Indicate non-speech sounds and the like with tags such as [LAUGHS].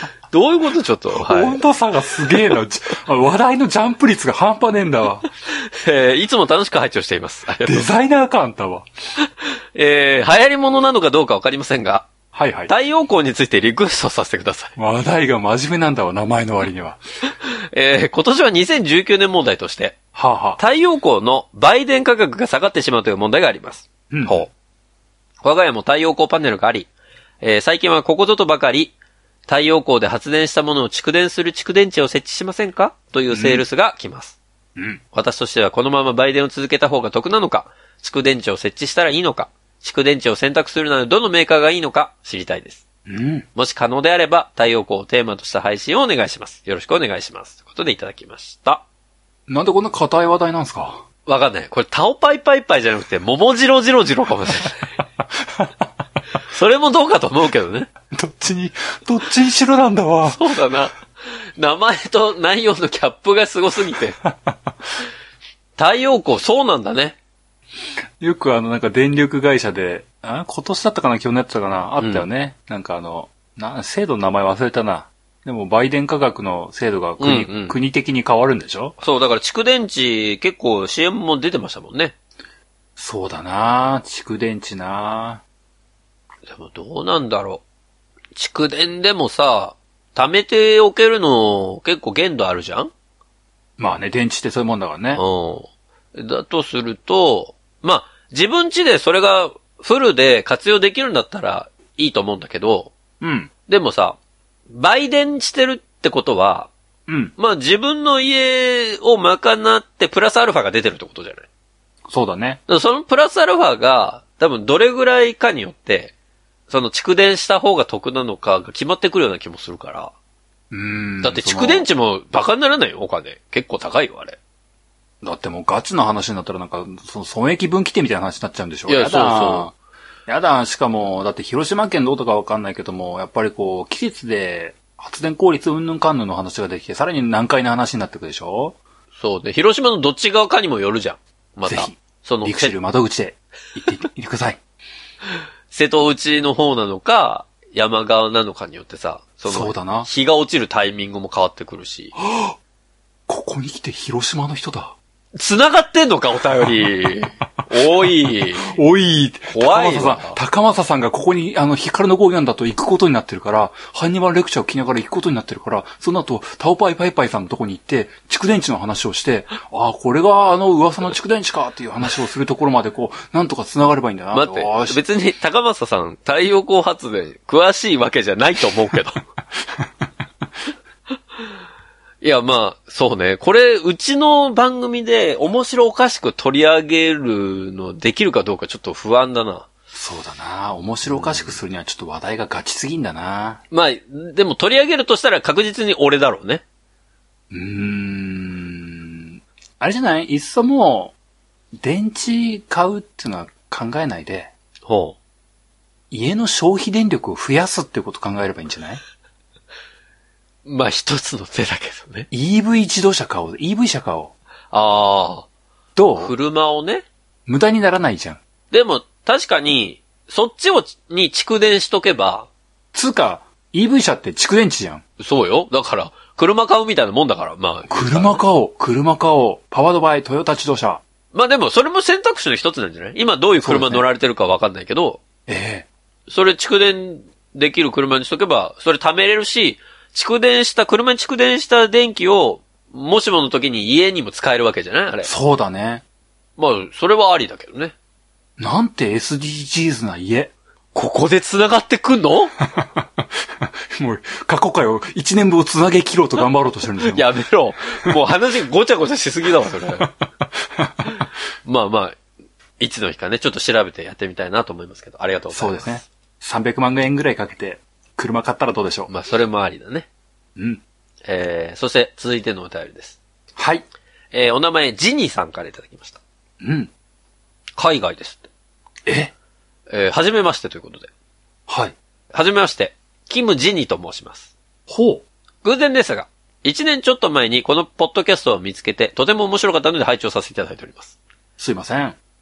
どういうことちょっと。はい温。度差がすげえな。じあ話題のジャンプ率が半端ねえんだ [LAUGHS] わ。えーいつも楽しく拝聴しています。ありがとうデザイナーかあんたは。えー、流行り物なのかどうかわかりませんが、はいはい。太陽光についてリクエストさせてください。話題が真面目なんだわ、名前の割には。えー、今年は2019年問題として、はあ、はあ、太陽光の売電価格が下がってしまうという問題があります。うんほう。我が家も太陽光パネルがあり、えー最近はここぞとばかり、太陽光で発電したものを蓄電する蓄電池を設置しませんかというセールスが来ます。うん。私としてはこのまま売電を続けた方が得なのか、蓄電池を設置したらいいのか、蓄電池を選択するならどのメーカーがいいのか知りたいです。うん。もし可能であれば、太陽光をテーマとした配信をお願いします。よろしくお願いします。ということでいただきました。なんでこんな硬い話題なんです [LAUGHS] かわかんない。これ、タオパイパイパイじゃなくて、桃次郎次郎次郎かもしれない。それもどうかと思うけどね。どっちに、どっちにしろなんだわ。そうだな。名前と内容のキャップがすごすぎて。太陽光、そうなんだね。よくあの、なんか電力会社で、あ今年だったかな去年だったかなあったよね。なんかあの、な、制度の名前忘れたな。でも、売電価格の制度が国、うんうん国的に変わるんでしょそう、だから蓄電池、結構支援も出てましたもんね。そうだな蓄電池なでもどうなんだろう。蓄電でもさ、貯めておけるの結構限度あるじゃんまあね、電池ってそういうもんだからね。うん。だとすると、まあ、自分家でそれがフルで活用できるんだったらいいと思うんだけど、うん。でもさ、売電してるってことは、うん。まあ自分の家を賄ってプラスアルファが出てるってことじゃないだかそうだね。らそのプラスアルファが多分どれぐらいかによって、その蓄電した方が得なのかが決まってくるような気もするから。うん。だってその蓄電池もバカにならないよ、お金。結構高いよ、あれ。だってもうガチの話になったらなんか、その損益分岐点みたいな話になっちゃうんでしょいやだ。そうそうやだ、しかも、だって広島県どうとかわかんないけども、やっぱりこう、季節で発電効率うんぬんかんぬんの話ができて、さらに難解な話になってくるでしょそうで、広島のどっち側かにもよるじゃん。また。ぜひその、陸シせル窓口で行っていてください。瀬戸内の方なのか、山側なのかによってさ、その、そうだな日が落ちるタイミングも変わってくるし。ここに来て広島の人だ。繋がってんのか、お [LAUGHS] 便り。多い。おい怖い高政さわん、高政さんがここに、あの、光の合意なんだと行くことになってるから、ハンニバルレクチャーを聞きながら行くことになってるから、その後、タオパイパイパイさんのとこに行って、蓄電池の話をして、ああ、これがあの噂の蓄電池かっていう話をするところまでこう、なんとか繋がればいいんだな。待っよーて、し別に高政さん、太陽光発電、詳しいわけじゃないと思う [LAUGHS] けど。いや、まあ、そうね。これ、うちの番組で面白おかしく取り上げるのできるかどうかちょっと不安だな。そうだな。面白おかしくするにはちょっと話題がガチすぎんだな。まあ、でも取り上げるとしたら確実に俺だろうね。うーん。あれじゃないいっそもう、電池買うっていうのは考えないで、ほう。家の消費電力を増やすっていうことを考えればいいんじゃないまあ、一つの手だけどね。 EV 自動車買おう。EV 車買おう。あどあ、う車をね。無駄にならないじゃん。でも、確かに、そっちを、に蓄電しとけば、つうか、EV 車って蓄電池じゃん。そうよ。だから、車買うみたいなもんだから、まあ。車買おう。車買おう。パワードバイトヨタ自動車。まあでも、それも選択肢の一つなんじゃない今どういう車乗られてるかわかんないけど、えそれ蓄電できる車にしとけば、それ貯めれるし、蓄電した、車に蓄電した電気を、もしもの時に家にも使えるわけじゃないあれえ。。そうだね。まあ、それはありだけどね。なんて SDGs な家。 [LAUGHS] ここで繋がってくんのもう、過去回を1年分を繋げ切ろうと頑張ろうとしてるんですよ。 [LAUGHS] やめろ。もう話ごちゃごちゃしすぎだわ、 [LAUGHS] それ。まあまあ、いつの日かね、ちょっと調べてやってみたいなと思いますけど、ありがとうございそうま。ですすね。300万円ぐらいかけて、車買ったらどうでしょまあ、それもありだね。う。うん。えー、そして続いてのお便りです。はい。えー、お名前、ジニーさんからいただきました。うん。海外ですって。ええー、はじめましてということで。はい。はじめまして、キム・ジニーと申します。ほ偶然ですが、1年ちょっと前にこのポッドキャストを見つけて、とても面白かったので拝聴させていただいております。う。すいません。